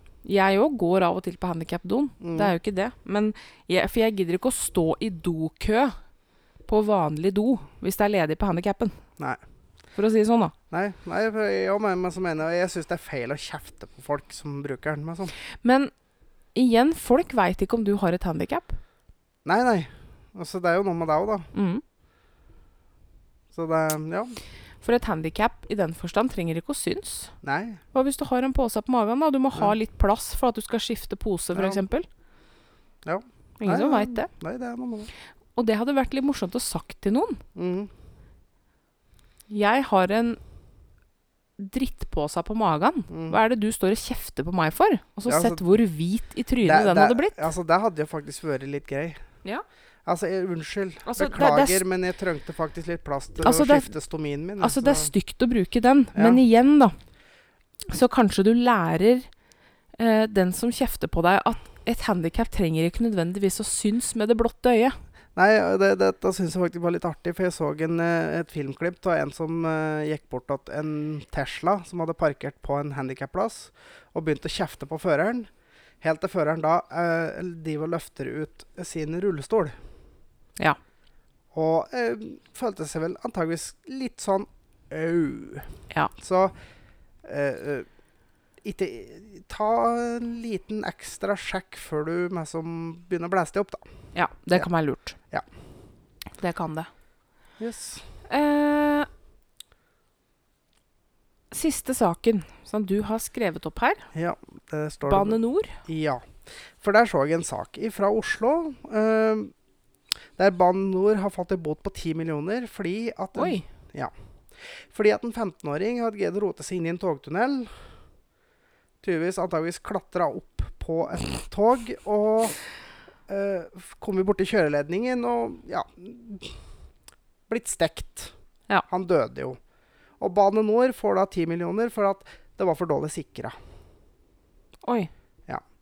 jeg òg går av og til på handikapdoen. Mm. Det er jo ikke det. Men jeg, for jeg gidder ikke å stå i dokø på vanlig do hvis det er ledig på handikappen. Nei. For å si det sånn, da. Nei, nei for jeg, og meg- men så mener jeg, jeg syns det er feil å kjefte på folk som bruker den. men Sånn. Men igjen, folk veit ikke om du har et handikap. Nei, nei. Altså, det er jo noe med deg òg, da. Mm. Så det Ja. For et handikap i den forstand trenger ikke å syns. Nei. Hva hvis du har en pose på magen? da? Du må ha Ja. litt plass for at du skal skifte pose, Ja. f.eks. Ja. Ingen Nei, som nei. veit det. Nei, det er noe med det. Og det hadde vært litt morsomt å sagt til noen. Mhm. Jeg har en drittpose på magen. Mhm. Hva er det du står og kjefter på meg for? Og så Ja, altså- sett hvor hvit i trynet den hadde blitt. Altså, det hadde jo faktisk vært litt grei. Ja. Altså, jeg, unnskyld. Altså, det- det er Beklager, st- men jeg trengte faktisk litt plass til Altså, å det er- skifte stomien min. Altså, det er så- stygt å bruke den, Ja. men igjen, da, så kanskje du lærer eh, den som kjefter på deg, at et handikap trenger ikke nødvendigvis å synes med det blotte øyet. Nei, det, det, det syns jeg faktisk var litt artig, for jeg så en, eh, et filmklipp av en som eh, gikk bort til en Tesla som hadde parkert på en handikapplass, og begynte å kjefte på føreren. Helt til føreren da eh, driver og løfter ut sin rullestol. Ja. Og eh, følte seg vel antageligvis litt sånn au. Ja. Så eh, eh, ikke Ta en liten ekstra sjekk før du med som begynner å blæse deg opp, da. Ja, det kan være lurt. Ja. Det kan det. Yes. Eh, siste saken som du har skrevet opp her, Ja, det står det. Bane Nor. Ja, for der så jeg en sak fra Oslo. eh, der Bane Nor har fått en bot på 10 millioner fordi at en, Oi. fordi at en 15-åring hadde greid å rote seg inn i en togtunnel. Tydeligvis antageligvis klatra opp på et tog og eh, kom vi borti kjøreledningen og ja blitt stekt. Ja. Han døde jo. Og Bane Nor får da 10 millioner for at det var for dårlig sikra. Oi.